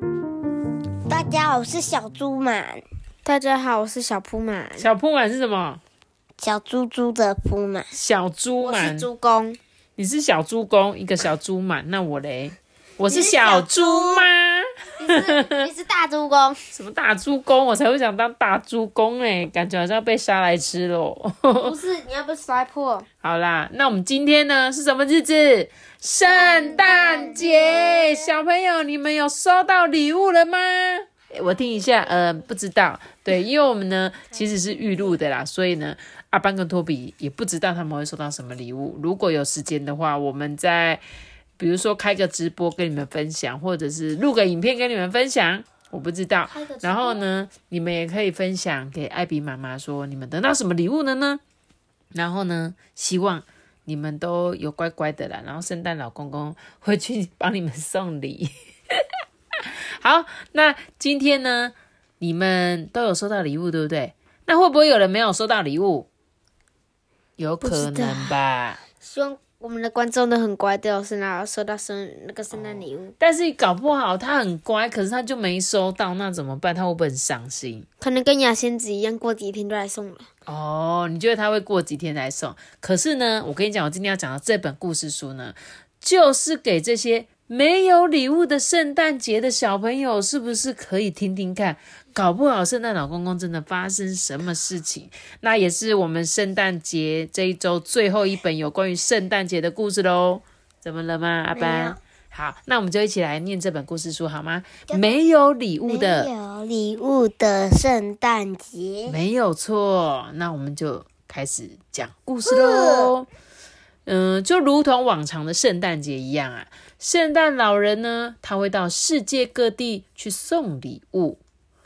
大家好，我是小猪满，大家好，我是小铺满，小铺满是什么？小猪猪的铺满。小猪我满是，猪公。你是小猪公，一个小猪满。那我嘞，我是小猪妈。你是大猪公，什么大猪公？我才会想当大猪公哎，感觉好像被杀来吃喽。不是你要被摔破。好啦，那我们今天呢是什么日子？圣诞节。小朋友，你们有收到礼物了吗？诶我听一下，呃，不知道。对，因为我们呢其实是预录的啦，所以呢，阿班跟托比也不知道他们会收到什么礼物。如果有时间的话，我们再比如说开个直播跟你们分享，或者是录个影片跟你们分享。我不知道然后呢，你们也可以分享给艾比妈妈说你们得到什么礼物了呢？然后呢，希望你们都有乖乖的啦，然后圣诞老公公会去帮你们送礼。好，那今天呢，你们都有收到礼物，对不对？那会不会有人没有收到礼物？有可能吧，希望我们的观众都很乖，都有圣诞收到生那个圣诞礼物。但是搞不好他很乖，可是他就没收到，那怎么办？他会不会很伤心？可能跟雅仙子一样，过几天就来送了。哦，你觉得他会过几天来送？可是呢，我跟你讲，我今天要讲的这本故事书呢，就是给这些没有礼物的圣诞节的小朋友，是不是可以听听看？搞不好圣诞老公公真的发生什么事情？那也是我们圣诞节这一周最后一本有关于圣诞节的故事喽。怎么了吗，阿班？好，那我们就一起来念这本故事书好吗？没有礼物的没有礼物的圣诞节，没有错，那我们就开始讲故事喽。嗯，就如同往常的圣诞节一样啊，圣诞老人呢，他会到世界各地去送礼物。